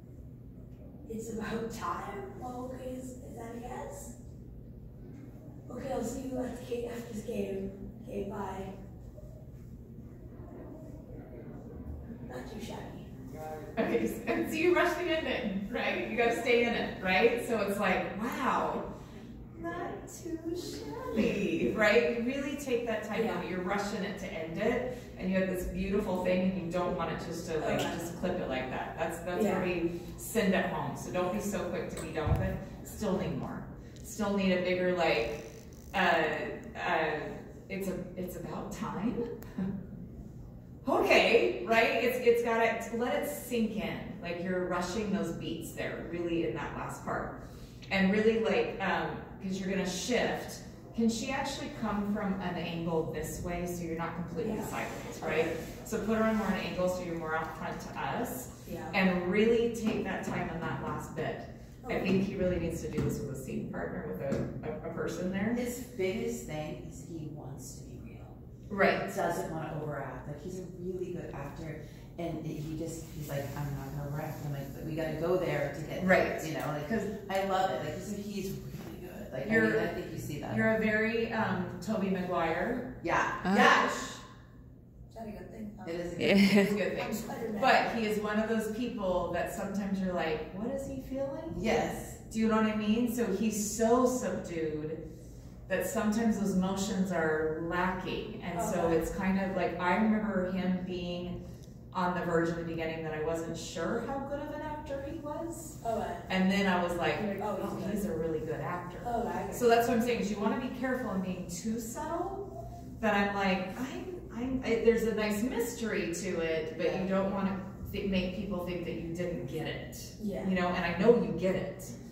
It's about time. Oh, okay, is, is that a yes? Okay, I'll see you at the after game. Okay, bye. Not too shabby. Okay, so, and so you rush the ending, right? You gotta stay in it, right? So it's like, wow, not too shabby, right? You really take that time Yeah. out. You're rushing it to end it, and you have this beautiful thing, and you don't want it just to like Okay. just clip it like that. That's that's Yeah. where we send it home. So don't be so quick to be done with it. Still need more. Still need a bigger like. Uh, uh, it's a it's about time. okay, right? It's it's gotta let it sink in. Like you're rushing those beats there, really in that last part, and really like um, because you're gonna shift. Can she actually come from an angle this way so you're not completely Yeah. sideways, right? So put her on more an angle so you're more out front to us, Yeah. and really take that time on that last bit. I think he really needs to do this with a scene partner, with a, a, a person there. His biggest thing is he wants to. Right. Doesn't want to overact. Like he's a really good actor, and he just he's like, I'm not gonna overact. I'm like, but we got to go there to get Right. You know, like because I love it. Like 'cause he's really good. Like I, You're- mean, I think you see that. You're a very um, Tobey Maguire. yeah, Uh-huh. yeah. Is a good thing? It is. A good Yeah. It's a good thing. But he is one of those people that sometimes you're like, what is he feeling? Yes. Do you know what I mean? So he's so subdued that sometimes those motions are lacking. And so it's kind of like, I remember him being on the verge in the beginning that I wasn't sure how good of an actor he was. Oh, uh, And then I was like, Oh, oh, he's he's a really good actor. oh, I So that's what I'm saying, is you wanna be careful in being too subtle, that I'm like, I'm, I'm, I, there's a nice mystery to it, but you don't wanna th- make people think that you didn't get it. Yeah. You know, and I know you get it,